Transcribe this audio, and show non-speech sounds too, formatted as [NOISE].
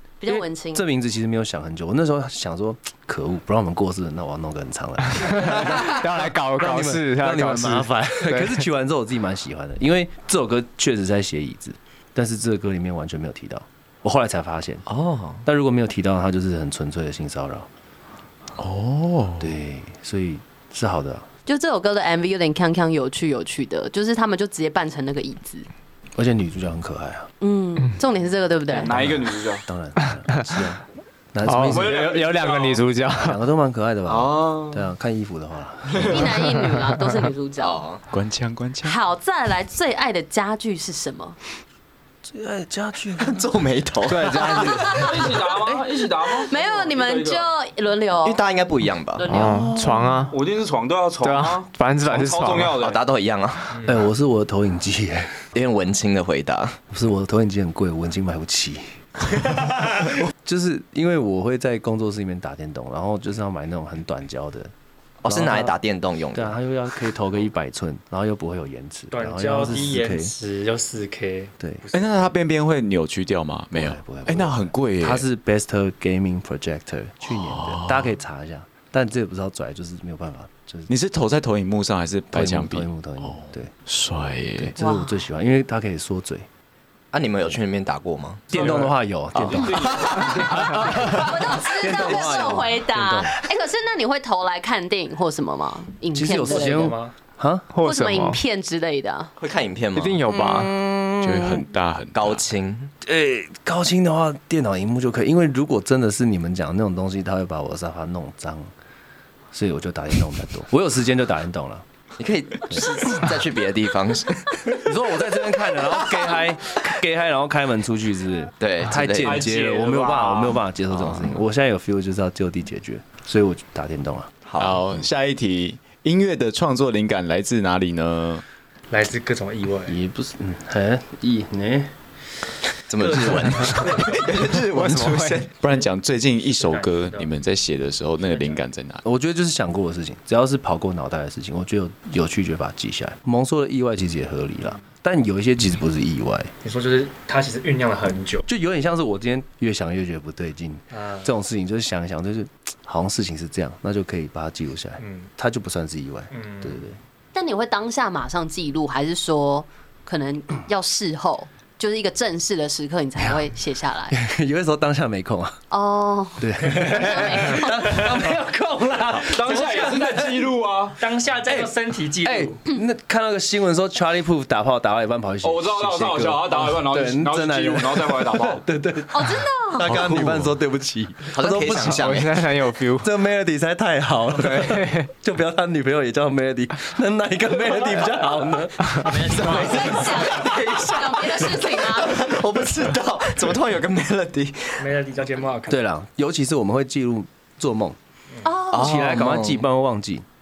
比较文青，这名字其实没有想很久，我那时候想说，可恶，不让我们过世，那我要弄个很长的，要来搞搞事，要让来你搞们事，麻 [LAUGHS] 烦。可是取完之后我自己蛮喜欢的，因为这首歌确实在写椅子，但是这个歌里面完全没有提到，我后来才发现。哦，但如果没有提到，它就是很纯粹的性骚扰。哦，对，所以是好的啊、就这首歌的 MV 有点康康有趣有趣的，就是他们就直接扮成那个椅子。而且女主角很可爱啊，嗯，重点是这个对 [LAUGHS] 不对？哪一个女主角？当然当然是 [LAUGHS] 啊，男哦，生有两有个有两个女主角，两个都蛮可爱的吧？哦，对啊，看衣服的话，一男一女啊啦，都是女主 [LAUGHS] 角。关枪关枪，好，再来最爱的家具是什么？最爱哎家具皱眉头，对， [LAUGHS] 一起答吗？一起答吗？没有，你们就轮因流为大家应该不一样吧？轮流。哦，床啊，我一定是床，都要对床啊，，百分之百床是哦超重床啊，要哦，的。大家都一样啊，哎，我是我的投影机耶，有点文青的回答。不是我的投影机很贵，我已经买不起。 [LAUGHS] 就是因为我会在工作室里面打电动，然后就是要买那种很短焦的，哦，是拿来打电动用对啊，的。它又要可以投个一百寸，然后又不会有延迟，然短后焦又是低四延 K，迟又四 K，对，哎，那它边边会扭曲掉吗？没有不会不会，哎，那很贵耶。它是 Best Gaming Projector 去年哦的，大家可以查一下。但这也不是要拽，就是没有办法，就是你是投在投影幕上还是拍墙壁投？影幕投影哦幕，对，帅耶！这是我最喜欢，因为它可以缩嘴。啊，你们有去那边打过吗？电动的话有电动，哦 [LAUGHS] 我都知道会受回答。哎，可是那你会投来看电影或什么吗？影其实片有之时类间的，吗？啊，或或什什么影么，嗯片之类的啊。会看影片吗？一定有吧？就会很大很大高清，诶，呃高清的话，电脑荧幕就可以。因为如果真的是你们讲那种东西，它会把我的沙发弄脏，所以我就打电动比较多。 [LAUGHS] 我有时间就打电动了。你可以再去别的地方。 [LAUGHS] 你说我在这边看着，然后 gay 嗨 gay 嗨，然后开门出去，是不是？对太间接了，我没有办法，我没有办法接受这种事情。我现在有 feel 就是要就地解决，所以我就打电动了。好，好，下一题，音乐的创作灵感来自哪里呢？来自各种意外。也不是，嗯，哎，咦，呢？这么日文，日文出现。不然讲最近一首歌，你们在写的时候，那个灵感在哪里？我觉得就是想过的事情，只要是跑过脑袋的事情，我觉得有有趣就把它记下来。蒙说的意外其实也合理啦，但有一些其实不是意外，你说就是它其实酝酿了很久，就有点像是我今天越想越觉得不对劲，啊，这种事情就是想一想，就是好像事情是这样，那就可以把它记录下来，嗯它就不算是意外。嗯对对对，但你会当下马上记录，还是说可能要事后，就是一个正式的时刻你才会写下来？[LAUGHS] 嗯有的时候当下没空啊，哦，哎 [LAUGHS] 对，没有空啦。当下也是在记 [LAUGHS] 录啊。当下再用身体记哎录，，那看到个新闻说 Charlie Puth 打炮打到一半跑去写，嗯哦，我知道，我知道，我知道，我知道，然后打到一半，然后对然后真去的记录，然后再回来打炮。对对，哦，真的哦、他刚刚女伴说对不起，好像可以想象我现在很有 feel，这 Melody 实在太好 [LAUGHS] 了，就不要他女朋友也叫 Melody，那哪一 [LAUGHS] 个 Melody 比较好呢？在想想别的事情啊吗？ [LAUGHS] 我不知道，怎么突然有个 melody？没了李小姐 Mark，对了，尤其是我们会记录做梦，哦，起来赶快记，不然会忘记。